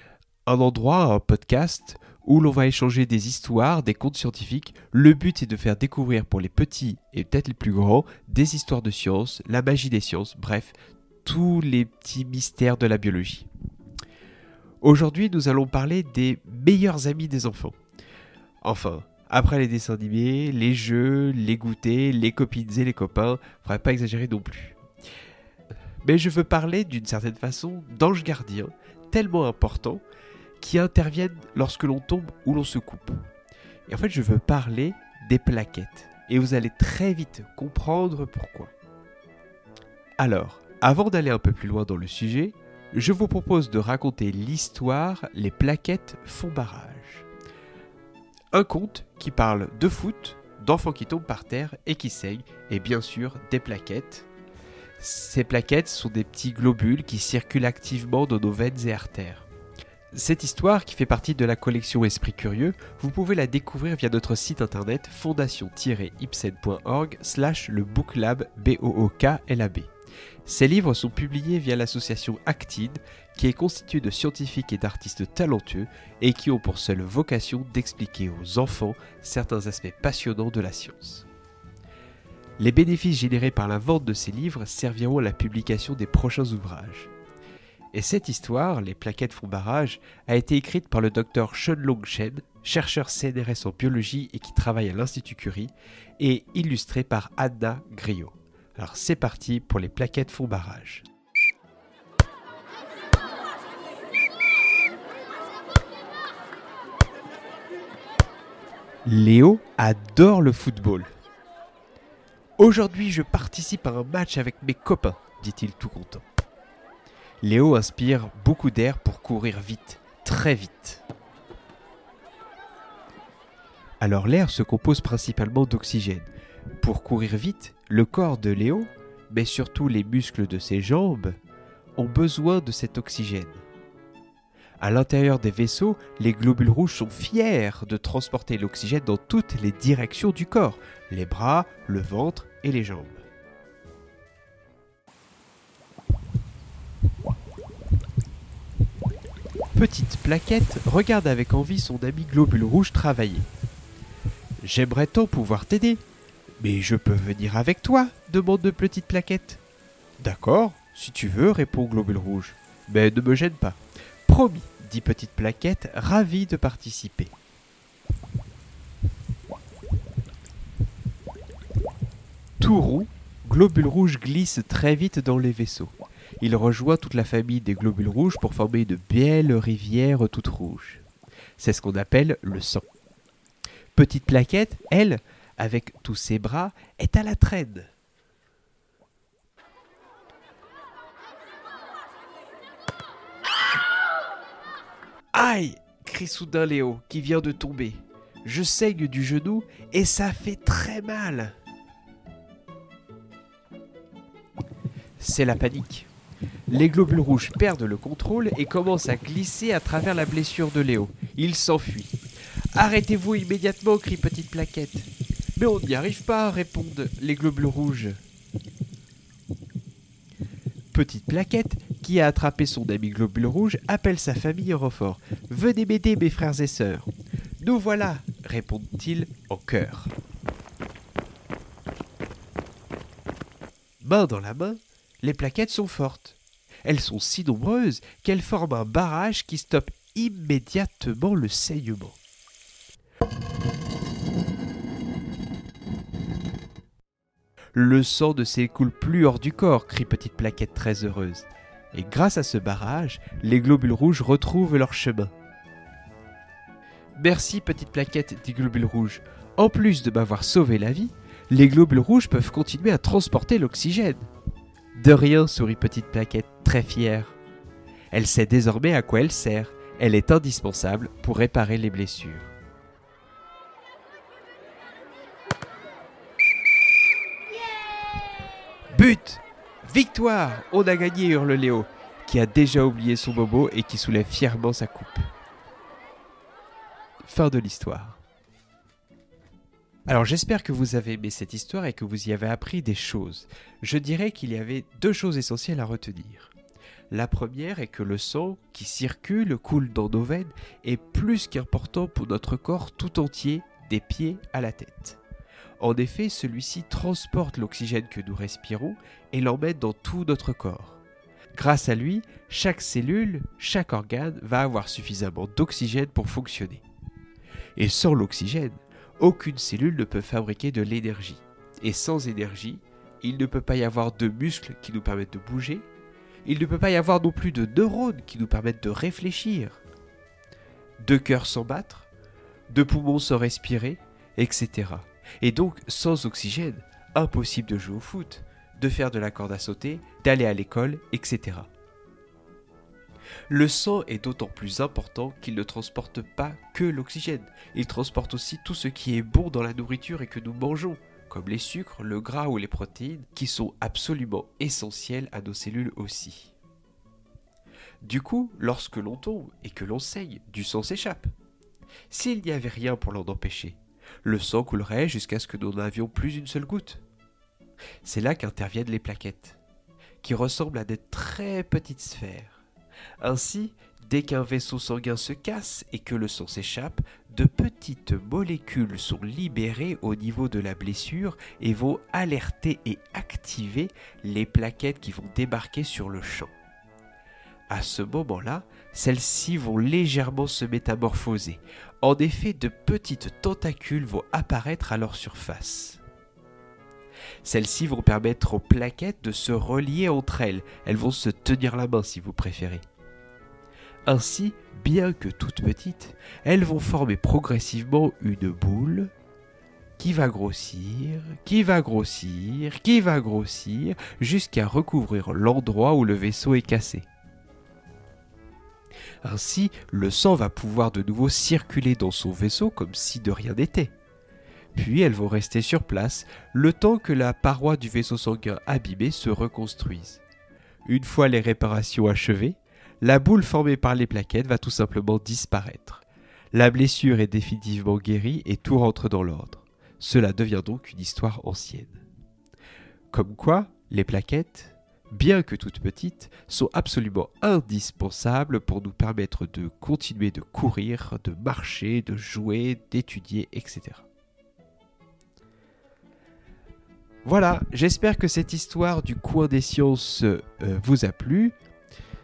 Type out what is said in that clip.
Un endroit, un podcast où l'on va échanger des histoires, des contes scientifiques. Le but est de faire découvrir pour les petits et peut-être les plus grands des histoires de sciences, la magie des sciences, bref, tous les petits mystères de la biologie. Aujourd'hui, nous allons parler des meilleurs amis des enfants. Enfin, après les dessins animés, les jeux, les goûters, les copines et les copains, faudrait pas exagérer non plus. Mais je veux parler d'une certaine façon d'anges gardiens, tellement importants, qui interviennent lorsque l'on tombe ou l'on se coupe. Et en fait, je veux parler des plaquettes. Et vous allez très vite comprendre pourquoi. Alors, avant d'aller un peu plus loin dans le sujet, je vous propose de raconter l'histoire Les plaquettes font barrage. Un conte qui parle de foot, d'enfants qui tombent par terre et qui saignent, et bien sûr des plaquettes. Ces plaquettes sont des petits globules qui circulent activement dans nos veines et artères. Cette histoire, qui fait partie de la collection Esprit Curieux, vous pouvez la découvrir via notre site internet fondation-ipsen.org slash le booklab b o o k l a b Ces livres sont publiés via l'association Actid, qui est constituée de scientifiques et d'artistes talentueux et qui ont pour seule vocation d'expliquer aux enfants certains aspects passionnants de la science. Les bénéfices générés par la vente de ces livres serviront à la publication des prochains ouvrages. Et cette histoire, Les plaquettes font barrage, a été écrite par le docteur Long Shen, chercheur CNRS en biologie et qui travaille à l'Institut Curie, et illustrée par Anna Griot. Alors c'est parti pour Les plaquettes font barrage. Léo adore le football. Aujourd'hui, je participe à un match avec mes copains, dit-il tout content. Léo inspire beaucoup d'air pour courir vite, très vite. Alors l'air se compose principalement d'oxygène. Pour courir vite, le corps de Léo, mais surtout les muscles de ses jambes, ont besoin de cet oxygène. À l'intérieur des vaisseaux, les globules rouges sont fiers de transporter l'oxygène dans toutes les directions du corps, les bras, le ventre et les jambes. Petite plaquette regarde avec envie son ami globule rouge travailler. J'aimerais tant pouvoir t'aider. Mais je peux venir avec toi demande de Petite Plaquette. D'accord, si tu veux, répond Globule Rouge. Mais ne me gêne pas. Promis, dit Petite Plaquette, ravie de participer. Tout roux, Globule Rouge glisse très vite dans les vaisseaux. Il rejoint toute la famille des globules rouges pour former une belle rivière toute rouge. C'est ce qu'on appelle le sang. Petite plaquette, elle, avec tous ses bras, est à la traîne. Aïe crie soudain Léo, qui vient de tomber. Je saigne du genou et ça fait très mal. C'est la panique. Les globules rouges perdent le contrôle et commencent à glisser à travers la blessure de Léo. Il s'enfuit. Arrêtez-vous immédiatement, crie Petite Plaquette. Mais on n'y arrive pas, répondent les globules rouges. Petite Plaquette, qui a attrapé son ami globule rouge, appelle sa famille en renfort. Venez m'aider, mes frères et sœurs. Nous voilà, répondent-ils en chœur. Main dans la main, les plaquettes sont fortes. Elles sont si nombreuses qu'elles forment un barrage qui stoppe immédiatement le saignement. Le sang ne s'écoule plus hors du corps, crie Petite Plaquette très heureuse. Et grâce à ce barrage, les globules rouges retrouvent leur chemin. Merci, Petite Plaquette, dit Globule Rouge. En plus de m'avoir sauvé la vie, les globules rouges peuvent continuer à transporter l'oxygène. De rien, sourit Petite Plaquette, très fière. Elle sait désormais à quoi elle sert. Elle est indispensable pour réparer les blessures. But Victoire On a gagné, hurle Léo, qui a déjà oublié son bobo et qui soulève fièrement sa coupe. Fin de l'histoire. Alors j'espère que vous avez aimé cette histoire et que vous y avez appris des choses. Je dirais qu'il y avait deux choses essentielles à retenir. La première est que le sang qui circule, coule dans nos veines, est plus qu'important pour notre corps tout entier, des pieds à la tête. En effet, celui-ci transporte l'oxygène que nous respirons et l'emmène dans tout notre corps. Grâce à lui, chaque cellule, chaque organe va avoir suffisamment d'oxygène pour fonctionner. Et sans l'oxygène, aucune cellule ne peut fabriquer de l'énergie. Et sans énergie, il ne peut pas y avoir de muscles qui nous permettent de bouger, il ne peut pas y avoir non plus de neurones qui nous permettent de réfléchir, de cœurs sans battre, de poumons sans respirer, etc. Et donc, sans oxygène, impossible de jouer au foot, de faire de la corde à sauter, d'aller à l'école, etc. Le sang est d'autant plus important qu'il ne transporte pas que l'oxygène, il transporte aussi tout ce qui est bon dans la nourriture et que nous mangeons, comme les sucres, le gras ou les protéines, qui sont absolument essentiels à nos cellules aussi. Du coup, lorsque l'on tombe et que l'on saigne, du sang s'échappe. S'il n'y avait rien pour l'en empêcher, le sang coulerait jusqu'à ce que nous n'avions plus une seule goutte. C'est là qu'interviennent les plaquettes, qui ressemblent à des très petites sphères. Ainsi, dès qu'un vaisseau sanguin se casse et que le sang s'échappe, de petites molécules sont libérées au niveau de la blessure et vont alerter et activer les plaquettes qui vont débarquer sur le champ. À ce moment-là, celles-ci vont légèrement se métamorphoser. En effet, de petites tentacules vont apparaître à leur surface. Celles-ci vont permettre aux plaquettes de se relier entre elles. Elles vont se tenir la main si vous préférez. Ainsi, bien que toutes petites, elles vont former progressivement une boule qui va grossir, qui va grossir, qui va grossir, jusqu'à recouvrir l'endroit où le vaisseau est cassé. Ainsi, le sang va pouvoir de nouveau circuler dans son vaisseau comme si de rien n'était. Puis elles vont rester sur place le temps que la paroi du vaisseau sanguin abîmé se reconstruise. Une fois les réparations achevées, la boule formée par les plaquettes va tout simplement disparaître. La blessure est définitivement guérie et tout rentre dans l'ordre. Cela devient donc une histoire ancienne. Comme quoi, les plaquettes, bien que toutes petites, sont absolument indispensables pour nous permettre de continuer de courir, de marcher, de jouer, d'étudier, etc. Voilà, j'espère que cette histoire du coin des sciences euh, vous a plu.